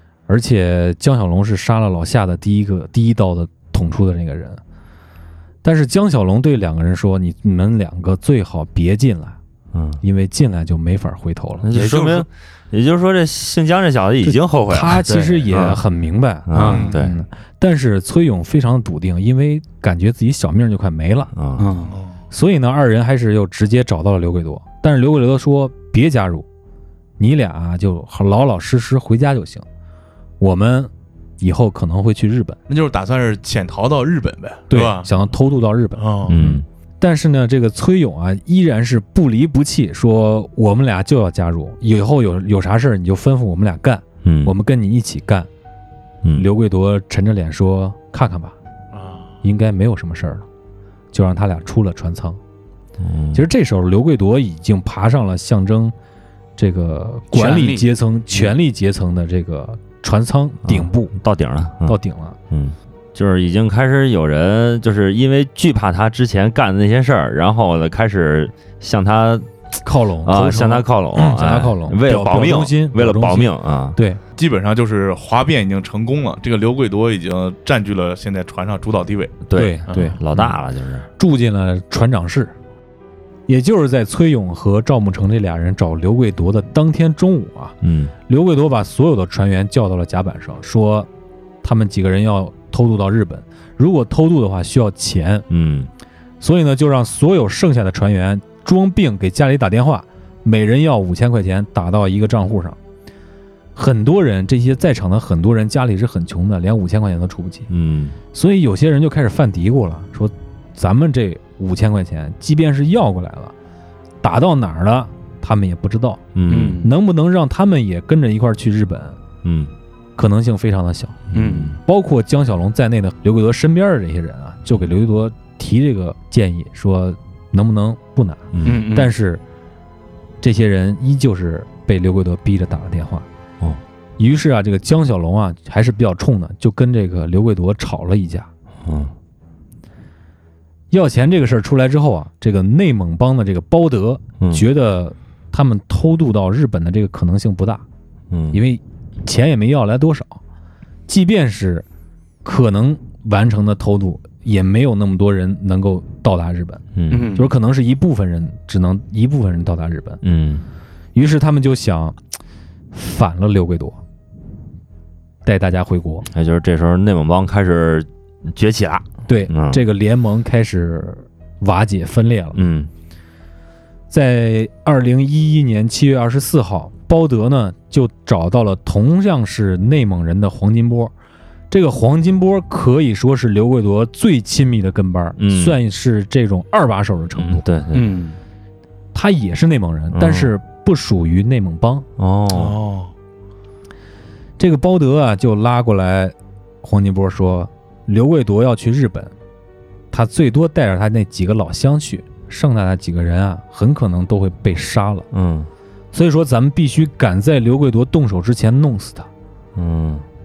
而且江小龙是杀了老夏的第一个第一刀的捅出的那个人。但是江小龙对两个人说：“你你们两个最好别进来，嗯，因为进来就没法回头了。那就说明，也就是说这姓江这小子已经后”悔了，他其实也很明白，啊对嗯，但是崔勇非常笃定，因为感觉自己小命就快没了。啊嗯所以呢，二人还是又直接找到了刘贵多，但是刘贵多说别加入，你俩啊就老老实实回家就行，我们以后可能会去日本，那就是打算是潜逃到日本呗，对是吧？想要偷渡到日本。哦，嗯但是呢，这个崔勇啊，依然是不离不弃，说我们俩就要加入，以后有有啥事儿你就吩咐我们俩干，嗯，我们跟你一起干。嗯刘贵多沉着脸说：“看看吧，啊，应该没有什么事儿了。”就让他俩出了船舱。嗯其实这时候，刘贵夺已经爬上了象征这个管理阶层、权力阶层的这个船舱顶部、到顶了，嗯嗯到顶了。嗯，就是已经开始有人就是因为惧怕他之前干的那些事儿，然后呢开始向他靠拢啊投诚向他靠拢，哦嗯向他哎靠拢为表了保表命忠心，为了表忠保心命啊，对基本上就是哗变已经成功了，这个刘贵夺已经占据了嗯现在船上主导地位。对对老大了就是，住进了船长室。也就是在崔永和赵慕成这俩人找刘贵夺的当天中午啊，嗯刘贵夺把所有的船员叫到了甲板上，说他们几个人要偷渡到日本，如果偷渡的话需要钱，嗯所以呢就让所有剩下的船员装病给家里打电话，每人要五千块钱打到一个账户上。很多人，这些在场的很多人家里是很穷的，连五千块钱都出不起，嗯所以有些人就开始犯嘀咕了，说咱们这五千块钱，即便是要过来了，打到哪儿了他们也不知道，Hmm. 嗯能不能让他们也跟着一块儿去日本，嗯可能性非常的小。嗯包括江小龙在内的刘贵德身边的这些人啊，就给刘贵德提这个建议，说能不能不拿？Hmm. 嗯但是是这些人依旧是被刘贵德逼着打了电话。哦，于是啊，这个江小龙啊还是比较冲的，就跟这个刘贵德吵了一架。嗯要钱这个事儿出来之后啊，这个内蒙帮的这个包德嗯，觉得他们偷渡到日本的这个可能性不大，嗯因为钱也没要来多少，即便是可能完成的偷渡，也没有那么多人能够到达日本，嗯嗯就是可能是一部分人只能一部分人到达日本。嗯于是他们就想反了刘贵多，带大家回国。那哎就是这时候内蒙帮开始崛起了，对，嗯这个联盟开始瓦解分裂了。嗯在二零一一年七月二十四号，包德呢就找到了同样是内蒙人的黄金波。这个黄金波可以说是刘贵夺最亲密的跟班儿，嗯算是这种二把手的程度。对对嗯他也是内蒙人嗯，但是不属于内蒙帮。哦哦，这个包德啊，就拉过来黄金波说，刘贵夺要去日本，他最多带着他那几个老乡去，剩下的几个人啊，很可能都会被杀了。嗯所以说，咱们必须赶在刘贵夺动手之前弄死他。嗯